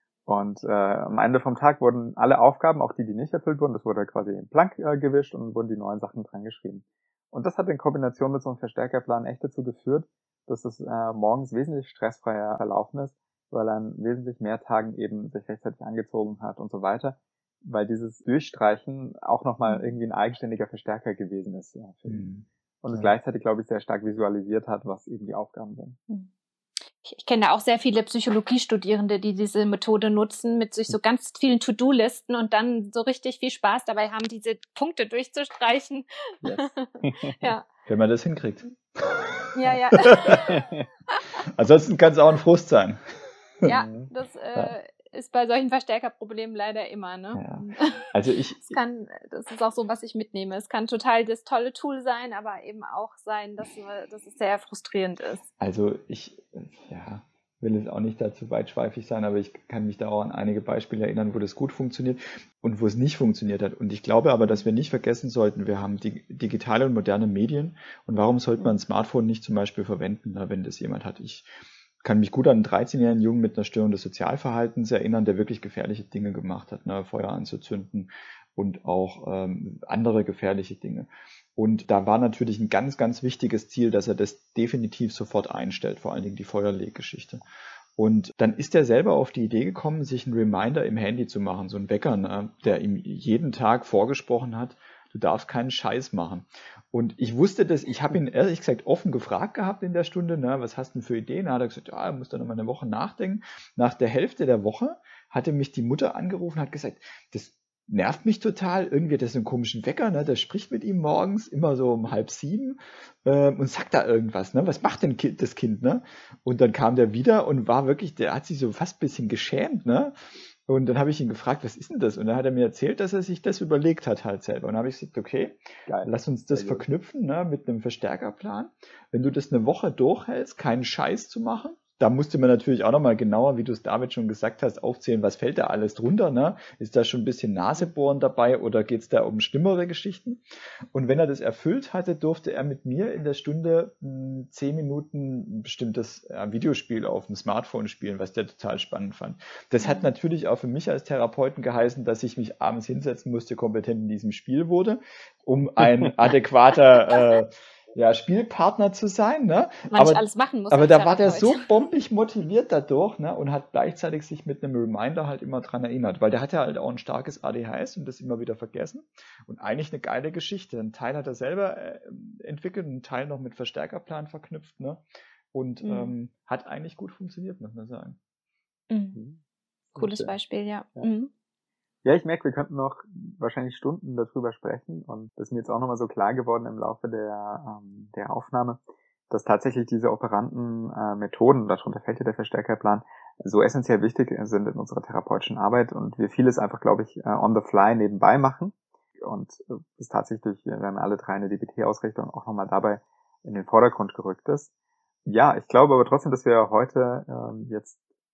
Und äh, am Ende vom Tag wurden alle Aufgaben, auch die, die nicht erfüllt wurden, das wurde quasi blank äh, gewischt und wurden die neuen Sachen dran geschrieben. Und das hat in Kombination mit so einem Verstärkerplan echt dazu geführt, dass es äh, morgens wesentlich stressfreier verlaufen ist, weil er an wesentlich mehr Tagen eben sich rechtzeitig angezogen hat und so weiter, weil dieses Durchstreichen auch nochmal mhm. irgendwie ein eigenständiger Verstärker gewesen ist. Ja, für ihn. Mhm und es gleichzeitig, glaube ich, sehr stark visualisiert hat, was eben die Aufgaben sind. Hm. Ich, ich kenne da auch sehr viele Psychologiestudierende, die diese Methode nutzen, mit sich so ganz vielen To-Do-Listen und dann so richtig viel Spaß dabei haben, diese Punkte durchzustreichen. Yes. ja. Wenn man das hinkriegt. Ja, ja. Ansonsten kann es auch ein Frust sein. Ja, das äh, ist bei solchen Verstärkerproblemen leider immer, ne? Ja. Also ich. das, kann, das ist auch so, was ich mitnehme. Es kann total das tolle Tool sein, aber eben auch sein, dass, dass es sehr frustrierend ist. Also ich, ja, will es auch nicht dazu weitschweifig sein, aber ich kann mich da auch an einige Beispiele erinnern, wo das gut funktioniert und wo es nicht funktioniert hat. Und ich glaube aber, dass wir nicht vergessen sollten, wir haben die digitale und moderne Medien und warum sollte man ein Smartphone nicht zum Beispiel verwenden, wenn das jemand hat? Ich kann mich gut an einen 13-jährigen Jungen mit einer Störung des Sozialverhaltens erinnern, der wirklich gefährliche Dinge gemacht hat, ne, Feuer anzuzünden und auch ähm, andere gefährliche Dinge. Und da war natürlich ein ganz, ganz wichtiges Ziel, dass er das definitiv sofort einstellt, vor allen Dingen die Feuerleggeschichte. Und dann ist er selber auf die Idee gekommen, sich einen Reminder im Handy zu machen, so einen Wecker, ne, der ihm jeden Tag vorgesprochen hat, du darfst keinen Scheiß machen. Und ich wusste das, ich habe ihn ehrlich gesagt offen gefragt gehabt in der Stunde, na, was hast du denn für Ideen? Da hat er gesagt, ja, muss da noch mal eine Woche nachdenken. Nach der Hälfte der Woche hatte mich die Mutter angerufen, hat gesagt, das nervt mich total, irgendwie hat er so einen komischen Wecker, ne? der spricht mit ihm morgens immer so um halb sieben äh, und sagt da irgendwas, ne? was macht denn das Kind, ne? Und dann kam der wieder und war wirklich, der hat sich so fast ein bisschen geschämt, ne? Und dann habe ich ihn gefragt, was ist denn das? Und dann hat er mir erzählt, dass er sich das überlegt hat halt selber. Und dann habe ich gesagt, okay, Geil. lass uns das verknüpfen ne, mit einem Verstärkerplan. Wenn du das eine Woche durchhältst, keinen Scheiß zu machen, da musste man natürlich auch nochmal genauer, wie du es David schon gesagt hast, aufzählen, was fällt da alles drunter. Ne? Ist da schon ein bisschen Nasebohren dabei oder geht es da um schlimmere Geschichten? Und wenn er das erfüllt hatte, durfte er mit mir in der Stunde mh, hm, zehn Minuten ein bestimmtes äh, Videospiel auf dem Smartphone spielen, was der total spannend fand. Das hat natürlich auch für mich als Therapeuten geheißen, dass ich mich abends hinsetzen musste, kompetent in diesem Spiel wurde, um ein adäquater äh, ja, Spielpartner zu sein. Ne? Man aber, alles machen muss. Aber da war der so bombig motiviert dadurch ne? und hat gleichzeitig sich mit einem Reminder halt immer dran erinnert, weil der hat ja halt auch ein starkes ADHS und das immer wieder vergessen. Und eigentlich eine geile Geschichte. Ein Teil hat er selber äh, entwickelt, ein Teil noch mit Verstärkerplan verknüpft. Ne? Und mhm. ähm, hat eigentlich gut funktioniert, muss man sagen. Mhm. Cooles Beispiel, ja. ja. Mhm. Ja, ich merke, wir könnten noch wahrscheinlich Stunden darüber sprechen und das ist mir jetzt auch nochmal so klar geworden im Laufe der, ähm, der Aufnahme, dass tatsächlich diese operanten äh, Methoden, darunter fällt ja der Verstärkerplan, so essentiell wichtig sind in unserer therapeutischen Arbeit und wir vieles einfach, glaube ich, äh, on the fly nebenbei machen und äh, ist tatsächlich, wir haben alle drei eine DBT-Ausrichtung auch nochmal dabei in den Vordergrund gerückt ist. Ja, ich glaube aber trotzdem, dass wir heute ähm, jetzt